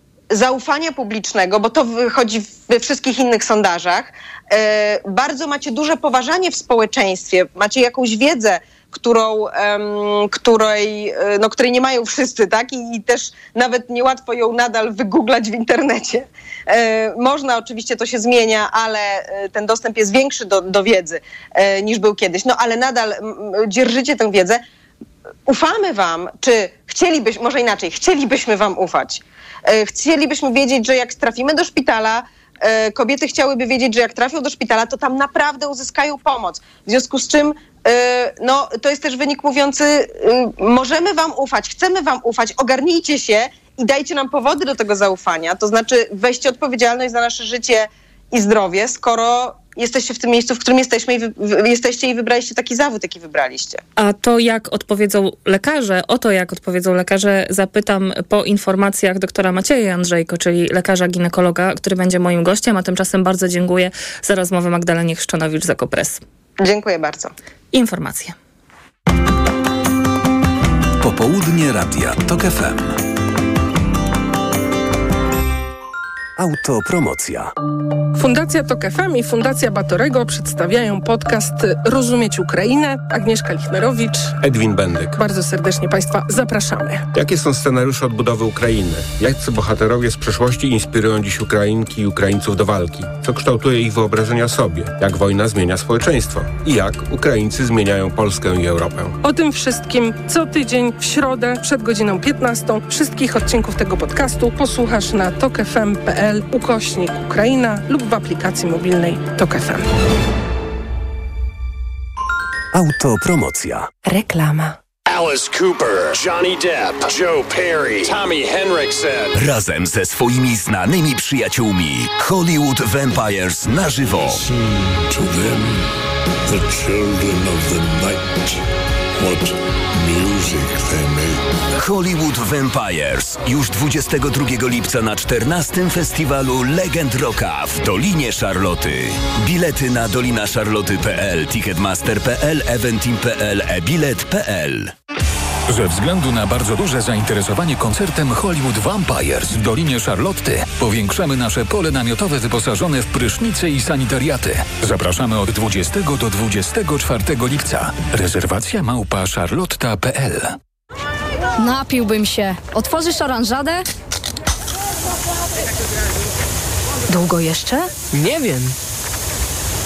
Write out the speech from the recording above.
zaufania publicznego, bo to wychodzi we wszystkich innych sondażach, e, bardzo macie duże poważanie w społeczeństwie, macie jakąś wiedzę, którą, której, e, no, której nie mają wszyscy, tak? I, I, też nawet niełatwo ją nadal wygooglać w internecie. E, można, oczywiście to się zmienia, ale ten dostęp jest większy do, do wiedzy niż był kiedyś. No ale nadal dzierżycie tę wiedzę ufamy wam, czy chcielibyśmy, może inaczej, chcielibyśmy wam ufać. E, chcielibyśmy wiedzieć, że jak trafimy do szpitala, e, kobiety chciałyby wiedzieć, że jak trafią do szpitala, to tam naprawdę uzyskają pomoc. W związku z czym e, no, to jest też wynik mówiący, możemy wam ufać, chcemy wam ufać, ogarnijcie się i dajcie nam powody do tego zaufania. To znaczy weźcie odpowiedzialność za nasze życie i zdrowie, skoro jesteście w tym miejscu, w którym jesteśmy i wy, wy, jesteście i wybraliście taki zawód, jaki wybraliście. A to jak odpowiedzą lekarze, o to jak odpowiedzą lekarze zapytam po informacjach doktora Macieja Andrzejko, czyli lekarza ginekologa, który będzie moim gościem, a tymczasem bardzo dziękuję za rozmowę Magdalenie Chrzczanowicz z Okopres. Dziękuję bardzo. Informacje. Popołudnie Radia TOK FM. Autopromocja. Fundacja TOK FM i Fundacja Batorego przedstawiają podcast Rozumieć Ukrainę. Agnieszka Lichnerowicz. Edwin Bendyk. Bardzo serdecznie Państwa zapraszamy. Jakie są scenariusze odbudowy Ukrainy? Jacy bohaterowie z przeszłości inspirują dziś Ukrainki i Ukraińców do walki? Co kształtuje ich wyobrażenia o sobie? Jak wojna zmienia społeczeństwo? I jak Ukraińcy zmieniają Polskę i Europę? O tym wszystkim co tydzień w środę przed godziną 15. Wszystkich odcinków tego podcastu posłuchasz na tokefm.pl ukośnik Ukraina lub w aplikacji mobilnej TOK FM. Autopromocja. Reklama. Alice Cooper, Johnny Depp, Joe Perry, Tommy Henriksen. Razem ze swoimi znanymi przyjaciółmi Hollywood Vampires na żywo. Listen to them, the children of the night. What music they make. Hollywood Vampires już 22 lipca na 14 festiwalu Legend Rocka w Dolinie Szarloty. Bilety na dolinaszarloty.pl, ticketmaster.pl, eventim.pl, e-bilet.pl. Ze względu na bardzo duże zainteresowanie koncertem Hollywood Vampires w Dolinie Charlotty powiększamy nasze pole namiotowe wyposażone w prysznice i sanitariaty. Zapraszamy od 20 do 24 lipca. Rezerwacja małpa charlotta.pl Napiłbym się. Otworzysz oranżadę? Długo jeszcze? Nie wiem.